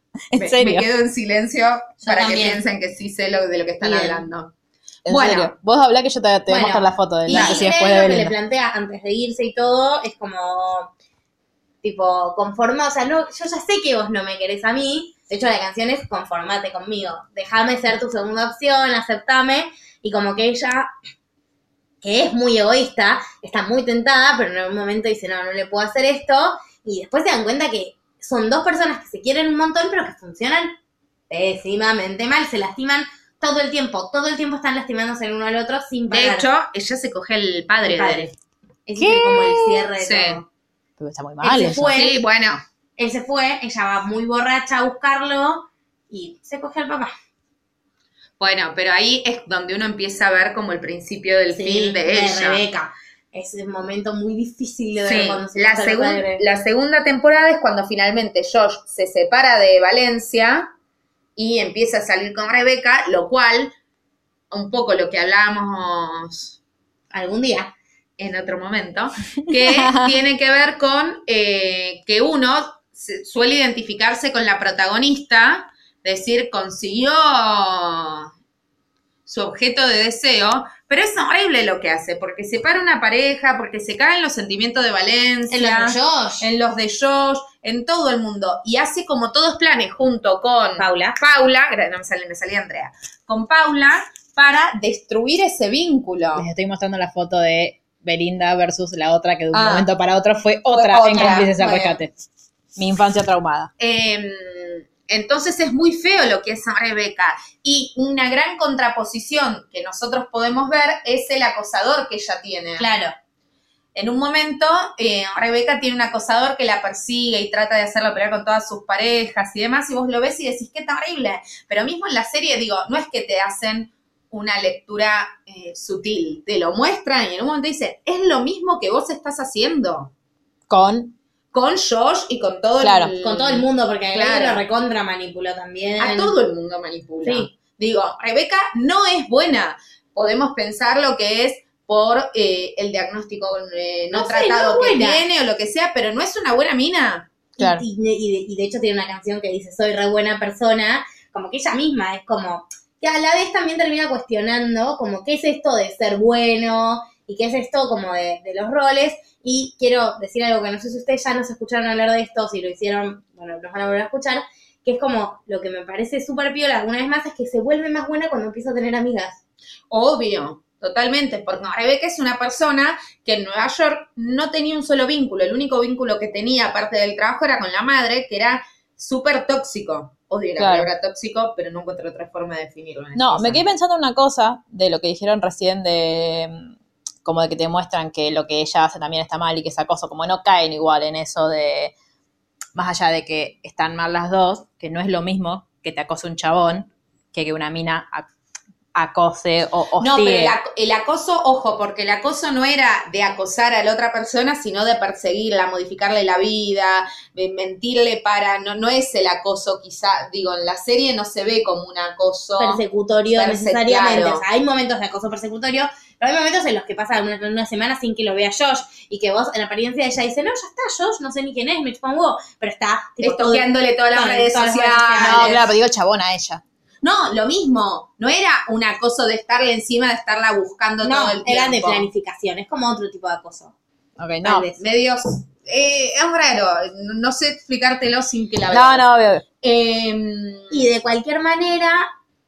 En me, serio. me quedo en silencio para también. que piensen que sí sé lo de lo que están Bien. hablando. en bueno. serio. Vos hablá que yo te, te voy a Bueno, mostrar la foto del Y antes y después Greg de lo que le Belinda. plantea antes de irse y todo es como, tipo, conforma, o sea, no, yo ya sé que vos no me querés a mí, de hecho la canción es conformate conmigo, déjame ser tu segunda opción, aceptame, y como que ella, que es muy egoísta, está muy tentada, pero en un momento dice, no, no le puedo hacer esto, y después se dan cuenta que son dos personas que se quieren un montón, pero que funcionan pésimamente mal, se lastiman todo el tiempo, todo el tiempo están lastimándose el uno al otro sin parar. De hecho, ella se coge el padre. El padre. de- Ese ¿Qué? es como el cierre de Sí. todo. Pero Está muy Él mal se eso. fue, Sí, bueno. él se fue, ella va muy borracha a buscarlo y se coge al papá. Bueno, pero ahí es donde uno empieza a ver como el principio del Sí, fin de ella. Rebeca. Es un momento muy difícil de ver Sí, cuando se la, coge al segun- padre. la segunda temporada es cuando finalmente Josh se separa de Valencia y empieza a salir con Rebeca, lo cual, un poco lo que hablábamos Algún día. en otro momento, que tiene que ver con eh, que uno se- suele identificarse con la protagonista, decir, consiguió su objeto de deseo, pero es horrible lo que hace, porque separa una pareja, porque se caen los sentimientos de Valencia En los de Josh. en los de Josh, en todo el mundo. Y hace como todos planes junto con Paula. Paula, gra- no me sale, me salía Andrea. Con Paula para destruir ese vínculo. Les estoy mostrando la foto de Belinda versus la otra que de un Ah. momento para otro fue otra, Fue en otra, Cómplices al bueno. Rescate. Mi infancia traumada. Eh, entonces es muy feo lo que es Rebeca. Y una gran contraposición que nosotros podemos ver es el acosador que ella tiene. Claro. En un momento, eh, Rebeca tiene un acosador que la persigue y trata de hacerla pelear con todas sus parejas y demás, y vos lo ves y decís, qué terrible. Pero mismo en la serie, digo, no es que te hacen una lectura eh, sutil, te lo muestran y en un momento dicen, es lo mismo que vos estás haciendo Con. con Josh y con todo Claro. el... Con todo el mundo, porque a Claro. Greg lo recontra manipuló también. A todo el mundo manipula. Sí. Digo, Rebeca no es buena. Podemos pensar lo que es por eh, el diagnóstico eh, no, No sé, tratado no es que buena. tiene o lo que sea, pero no es una buena mina. Claro. Y, y- y de hecho tiene una canción que dice, soy re buena persona, como que ella misma es como, que a la vez también termina cuestionando, como, ¿qué es esto de ser bueno? y qué es esto como de, de los roles. Y quiero decir algo que no sé si ustedes ya nos escucharon hablar de esto, si lo hicieron, bueno, nos van a volver a escuchar, que es como lo que me parece súper piola alguna vez más, es que se vuelve más buena cuando empieza a tener amigas. Obvio, totalmente, porque Rebeca es una persona que en Nueva York no tenía un solo vínculo, el único vínculo que tenía aparte del trabajo era con la madre, que era súper tóxico. Odio la Claro. palabra tóxico, pero no encuentro otra forma de definirlo. en No, esta me cosa. quedé pensando en una cosa de lo que dijeron recién de mm, como de que te muestran que lo que ella hace también está mal y que esa cosa, como no caen igual en eso de, más allá de que están mal las dos, que no es lo mismo que te acose un chabón que que una mina ac- acose o No, pero hostigue. el, ac- el acoso, ojo, porque el acoso no era de acosar a la otra persona, sino de perseguirla, modificarle la vida, de mentirle para, no, no es el acoso quizá, digo, en la serie no se ve como un acoso. Persecutorio Perse- necesariamente. claro. O sea, hay momentos de acoso persecutorio, pero hay momentos en los que pasa una, una semana sin que lo vea Josh y que vos en apariencia de ella dice, no, ya está Josh, no sé ni quién es, me chupa un huevo", pero está tipo, todo- Estoqueándole todas las Bueno, redes todas las redes sociales. No, claro, pero digo chabón a ella. No, lo mismo, no era un acoso de estarle encima, de estarla buscando No, todo el tiempo. eran de planificación, es como otro tipo de acoso. Ok, Tal no. vez. Medios, eh, es raro, no- no sé explicártelo sin que la No, veas. no, obvio. Em, Y de cualquier manera,